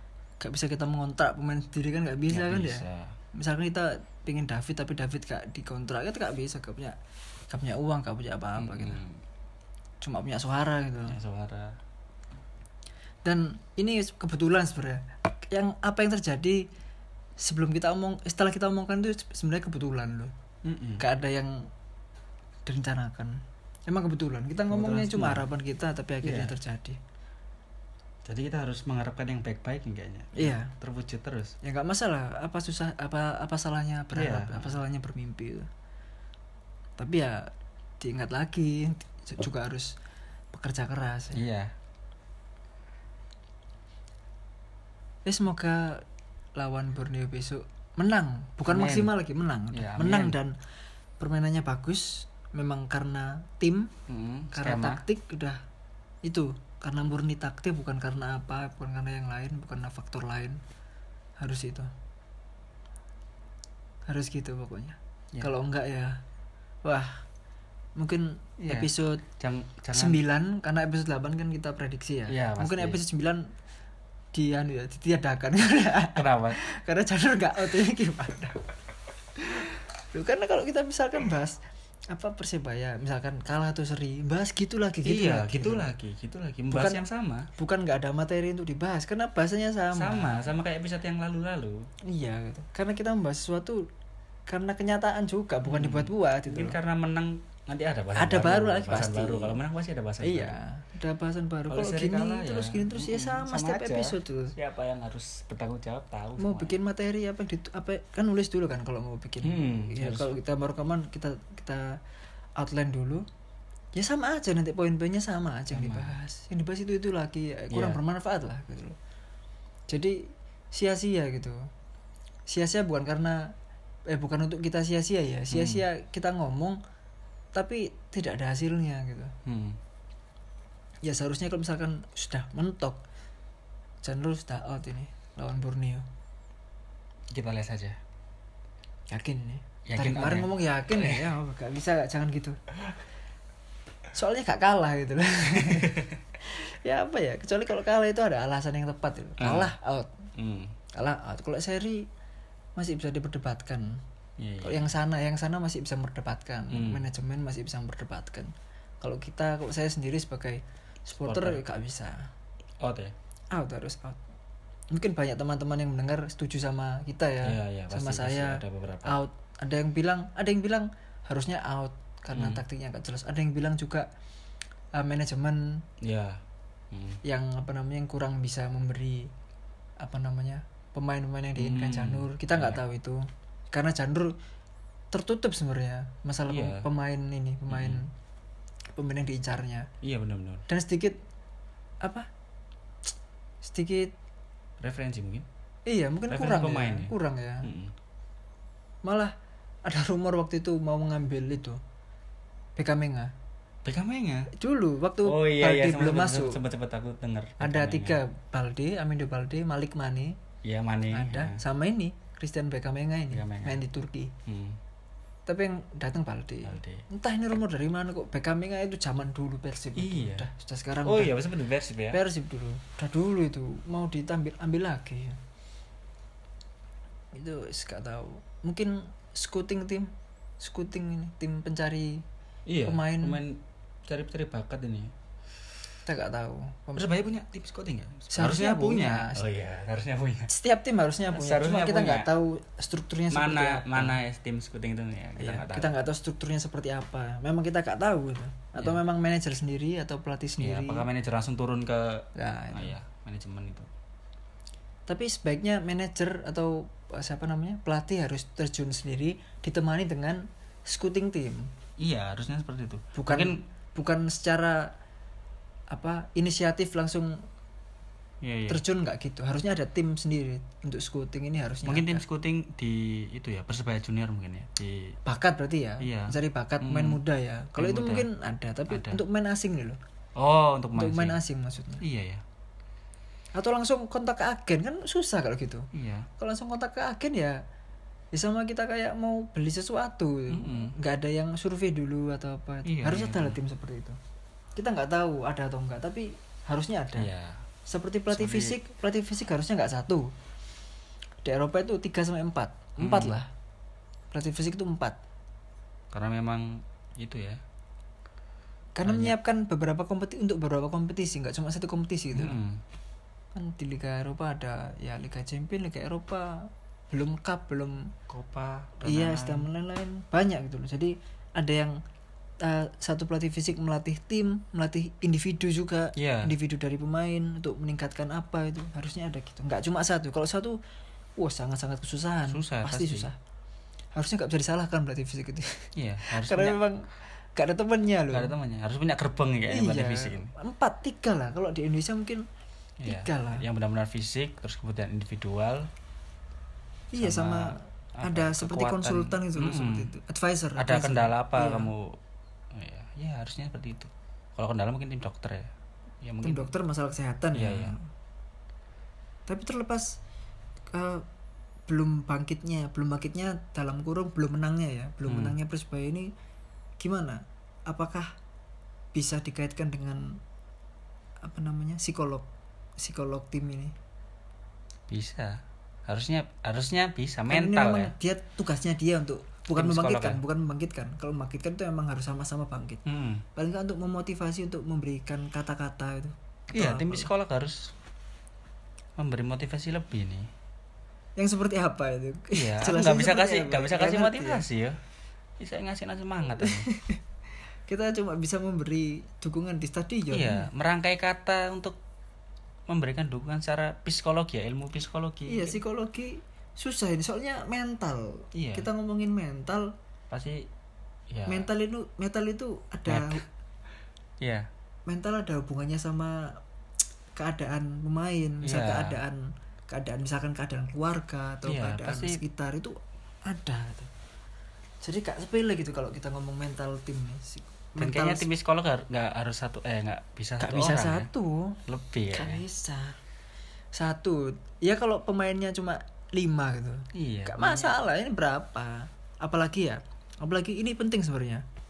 Gak bisa kita mengontrak pemain sendiri kan gak bisa Nggak kan ya bisa. misalkan kita pingin David tapi David gak dikontrak kita gak bisa gak punya gak punya uang gak punya apa-apa gitu Mm, cuma punya suara gitu punya suara. dan ini kebetulan sebenarnya yang apa yang terjadi sebelum kita omong setelah kita omongkan itu sebenarnya kebetulan loh Mm-mm. gak ada yang direncanakan emang kebetulan kita ngomongnya Kebetulan cuma semua. harapan kita tapi akhirnya Iya. terjadi Jadi kita harus mengharapkan yang baik-baik nih kayaknya. iya Terwujud terus. ya nggak masalah apa susah apa apa salahnya berharap Iya. apa salahnya bermimpi gitu. tapi ya diingat lagi juga harus bekerja keras ya. Iya. Eh, semoga lawan Borneo besok menang bukan Amin. maksimal lagi menang Ya, amin. menang dan permainannya bagus memang karena tim Mm, karena skema. taktik udah itu karena murni taktik bukan karena apa bukan karena yang lain bukan karena faktor lain harus itu harus gitu pokoknya Ya. kalau enggak ya wah mungkin Ya. episode Jang- jangan 9 karena episode 8 kan kita prediksi ya, Ya, mungkin pasti. episode 9 di anu ya ditiadakan kenapa? karena jalur nggak out ini gimana Loh, karena kalau kita misalkan bahas apa persebaya misalkan kalah atau seri bahas gitu lagi gitu iya, lagi, gitu. gitu lagi, gitu lagi. Membahas Bukan- yang sama. bukan nggak ada materi untuk dibahas karena bahasanya sama, Sama, sama kayak episode yang lalu-lalu. iya gitu karena kita membahas sesuatu karena kenyataan juga bukan dibuat-buat itu Hmm. mungkin karena menang nanti ada bahasan Gitu. Ada baru lagi bahasan pasti. baru kalau menang pasti ada bahasan baru. iya ada bahasan baru Kalau kalau seri gini kalah ya, terus gini terus ya sama, Sama setiap aja. episode tuh siapa yang harus bertanggung jawab tahu mau semua. bikin materi apa yang ditu- apa kan nulis dulu kan kalau mau bikin Hmm, ya harus. kalau kita mau rekaman kita kita outline dulu ya sama aja nanti poin-poinnya sama aja yang dibahas yang dibahas itu itu lagi ya, kurang Iya. bermanfaat lah gitu loh jadi sia-sia gitu sia-sia bukan karena eh bukan untuk kita sia-sia ya Hmm. sia-sia kita ngomong tapi tidak ada hasilnya gitu Hmm. ya seharusnya kalau misalkan sudah mentok Chandler sudah out ini lawan Borneo kita lihat saja yakin nih Yakin Iya. Tadi kemarin apa? ngomong yakin ya ya apa, gak bisa gak, jangan gitu soalnya gak kalah gitu loh ya apa ya kecuali kalau kalah itu ada alasan yang tepat gitu. Ah. kalah out hmm. kalah out kalau seri masih bisa diperdebatkan Iya, iya. kalau yang sana yang sana masih bisa memperdebatkan Hmm. manajemen masih bisa memperdebatkan kalau kita kalau saya sendiri sebagai supporter Supporter. gak bisa out ya out harus out mungkin banyak teman-teman yang mendengar setuju sama kita ya Iya, iya, sama pasti, pasti saya ada beberapa. out ada yang bilang ada yang bilang harusnya out karena Hmm. taktiknya nggak jelas ada yang bilang juga eh, manajemen ya hmm. yang apa namanya yang kurang bisa memberi apa namanya pemain-pemain yang diinginkan Hmm, Janur kita nggak tahu itu karena Janur tertutup sebenarnya masalah pem- Iya. Hmm. pemain ini pemain pemain yang diincarnya iya benar-benar dan sedikit apa sedikit referensi mungkin Iya mungkin Referensi kurang pemain ya, ya? kurang ya. Mm-mm. Malah ada rumor waktu itu mau mengambil itu Bekamenga. Bekamenga Dulu waktu oh iya Balde iya belum masuk sempat sempat aku dengar ada Bekamenga. tiga Balde, Amindo Balde, Malik Mane iya Mane ada ya. sama ini Christian Bekamenga ini Bekamenga. main di Turki. hmm. Tapi yang datang Balde. Balde. Entah ini rumor dari mana kok Bekamenga itu zaman dulu Persib. itu. Iya. Udah, sudah sekarang oh udah iya sempat di Persib ya Persib dulu. Udah dulu itu mau ditambil ambil lagi. ya. Itu wis gak tahu. Mungkin scouting tim, scouting ini tim pencari iya pemain. cari cari bakat ini kita gak tahu. Pem- Persebaya punya tim scouting ya Seharusnya punya. oh iya harusnya punya Setiap tim harusnya punya. Cuma Seharusnya kita punya. nggak tahu strukturnya seperti mana apa. mana ya tim scouting itu ya kita Iya, nggak kita tahu nggak tahu strukturnya seperti apa. Memang kita nggak tahu gitu. Atau memang manajer sendiri atau pelatih Iya, sendiri. apakah manajer langsung turun ke Nah, ah, itu. iya manajemen itu Tapi sebaiknya manajer atau eh, siapa namanya pelatih harus terjun sendiri ditemani dengan scouting tim. iya harusnya seperti itu bukan Mungkin- bukan secara apa inisiatif langsung iya, iya. terjun nggak gitu harusnya ada tim sendiri untuk scouting ini harusnya mungkin tim ada. scouting di itu ya persebaya junior mungkin ya di bakat berarti ya Iya. mencari bakat main muda ya kalau itu muda. mungkin ada tapi Ada. untuk main asing nih loh oh untuk untuk main main asing maksudnya iya ya atau langsung kontak ke agen kan susah kalau gitu iya kalau langsung kontak ke agen ya ya sama kita kayak mau beli sesuatu gitu. Mm-mm. nggak ada yang survei dulu atau apa Hmm. Iya, harus iya, ada lah tim seperti itu kita nggak tahu ada atau enggak tapi harusnya ada iya seperti pelatih fisik pelatih fisik harusnya nggak satu di Eropa itu 3 sampai empat empat lah pelatih fisik itu empat karena memang itu ya karena menyiapkan beberapa kompetisi untuk beberapa kompetisi nggak cuma satu kompetisi gitu Mm. kan di Liga Eropa ada ya Liga Champions Liga Eropa belum cup belum Copa dan iya lain-lain. sedang lain-lain banyak gitu loh jadi ada yang eh, satu pelatih fisik melatih tim melatih individu juga Iya. individu dari pemain untuk meningkatkan apa itu harusnya ada gitu nggak cuma satu kalau satu wah sangat-sangat kesusahan Susah, pasti, pasti. susah harusnya nggak bisa disalahkan pelatih fisik itu iya harus karena punya memang nggak ada temennya loh nggak ada temannya harus punya gerbeng ya kayaknya Iya, pelatih fisik ini empat tiga lah kalau di Indonesia mungkin Iya. tiga lah yang benar-benar fisik terus kemudian individual iya sama, apa, ada seperti kekuatan. konsultan itu loh, Mm-mm. seperti itu advisor ada advisor. kendala apa Iya. kamu ya, ya harusnya seperti itu kalau kendala mungkin tim dokter ya ya tim mungkin dokter masalah kesehatan ya. Iya, iya. Tapi terlepas eh, belum bangkitnya, belum bangkitnya dalam kurung belum menangnya ya, Hmm. belum menangnya Persebaya ini gimana? Apakah bisa dikaitkan dengan apa namanya psikolog psikolog tim ini? bisa harusnya harusnya bisa Karena ini mental memang ya Dia tugasnya dia untuk bukan Tim psikolog ya? membangkitkan, bukan membangkitkan. Kalau membangkitkan itu memang harus sama-sama bangkit. Hmm. Paling nggak untuk memotivasi untuk memberikan kata-kata itu. Iya, tim psikolog harus memberi motivasi lebih nih. yang seperti apa itu Iya, aku Jelasin nggak bisa seperti kasih apa, nggak bisa nggak ngerti kasih ya. motivasi ya. Bisa ngasih ngasih semangat. aja. kita cuma bisa memberi dukungan di stadion iya, merangkai kata untuk memberikan dukungan secara psikologi ya, ilmu psikologi. Iya, psikologi susah ini soalnya mental Iya. kita ngomongin mental Pasti ya. mental itu mental itu ada Iya. mental ada hubungannya sama keadaan pemain misal Iya. keadaan keadaan misalkan keadaan keluarga atau Iya, keadaan pasti- sekitar itu ada gitu. jadi gak sepele gitu kalau kita ngomong mental tim nih. Si- Dan kayaknya tim psikolog har- nggak harus satu eh nggak bisa gak satu bisa orang ya. satu Lebih ya. gak bisa Iya, satu ya kalau pemainnya cuma lima gitu Iya. Gak masalah ini berapa apalagi ya apalagi ini penting sebenarnya